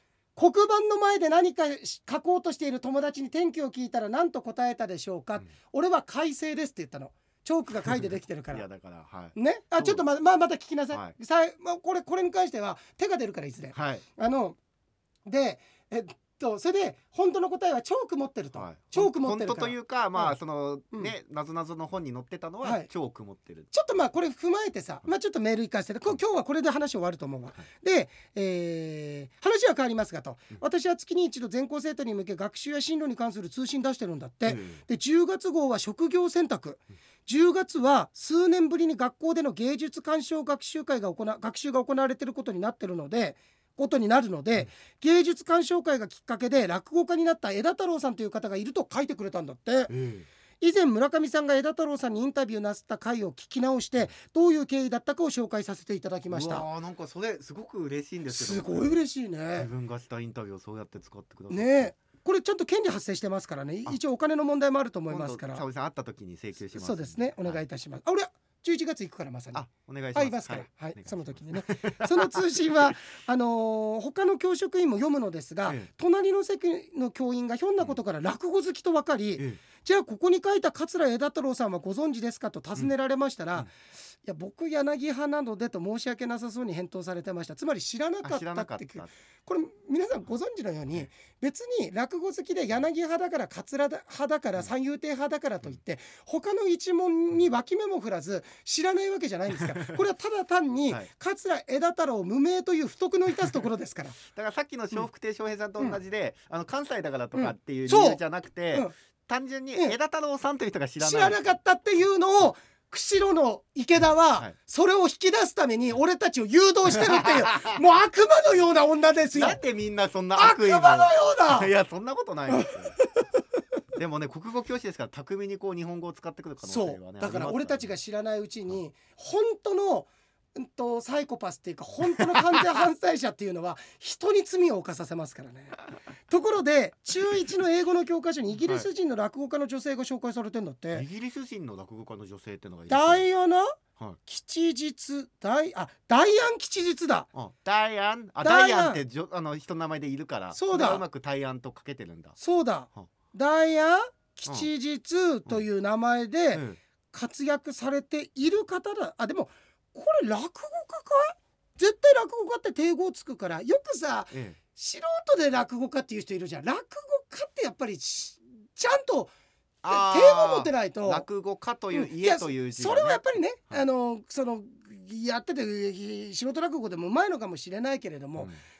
黒板の前で何かし書こうとしている友達に天気を聞いたら何と答えたでしょうか、うん俺は快晴ですって言ったのチョークが貝でできてるか いらやだからはいね、そあうちょっとままあまた聞きなさい、はさいまあ、これこれに関しては手が出るからいつではいあのでえっとそれで本当の答えはチョーク持ってると、はい、チョーク持ってるか本当とらいうかまうあんそのねなぞなぞの本に載ってたのははいチョーク持ってるちょっとまあこれ踏まえてさ、まあ、ちょっとメール行かせてこ今日はこれで話終わると思うわ、で、えー話は変わりますがと、うん私は月に一度全校生徒に向け学習や進路に関する通信出してるんだって、うんで10月号は職業選択10月は数年ぶりに学校での芸術鑑賞学習会が行な学習が行われていることになってるのでことになるので芸術鑑賞会がきっかけで落語家になった枝太郎さんという方がいると書いてくれたんだってうん以前村上さんが枝太郎さんにインタビューなすった回を聞き直してどういう経緯だったかを紹介させていただきましうたわーなんかそれすごく嬉しいんですすけどごい嬉しい自ね分がしたインタビューをそうやって使ってくださってねえこれちゃんと権利発生してますからね一応お金の問題もあると思いますから今度沙織さん会った時に請求しますそうですね、お願いいたします。あ、俺、 11月行くからまさにあお願いしますあいますから、はいお願いしますその時にねその通信はあのー他の教職員も読むのですが、ええ隣の席の教員がひょんなことから落語好きと分かり、えじゃあここに書いた桂枝太郎さんはご存知ですかと尋ねられましたら、うんうんいや僕柳派なのでと申し訳なさそうに返答されてましたつまり知らなあかっ知らたなかっってたこれ皆さんご存知のように別に落語好きで柳派だから桂派だから三遊亭派だからといって他の一門に脇目も振らず知らないわけじゃないんですからこれはただ単に はい桂枝太郎無名という不徳の致すところですから。だからさっきの笑福亭笑瓶さんと同じで、あの関西だからとかっていう理そう由じゃなくて、うん単純にうん枝太郎さんという人が知らない知らなかったっていうのを釧路の池田ははいそれを引き出すために俺たちを誘導してるっていう もう悪魔のような女ですよなんでみんなそんな悪悪意魔のようないやそんなこと ないですよ でもね国語教師ですから巧みにこう日本語を使ってくる可能性そはうねありますだから俺たちが知らないうちうに本当のうんとサイコパスっていうか本当の完全犯罪者っていうのは 人に罪を犯させますからねところで中1の英語の教科書にイギリス人の落語家の女性が紹介されてんだって、イギリス人の落語家の女性っていうのがいるダイアナはい吉日ダイあダイアン吉日だあダイアンあダダイイアアンンってじょあの人の名前でいるからそうだれがうまくタイアンとかけてるんだ、そうだはダイアン吉日という名前でうん活躍されている方だあでもこれ落語家かい絶対落語家って定語つくからよくさえ素人で落語家っていう人いるじゃん落語家ってやっぱりしちゃんと定あー語持ってないえと落語家といううん家という字がそれねはやっぱりね、はいあのそのやっててひ素人落語でもうまいのかもしれないけれども、うん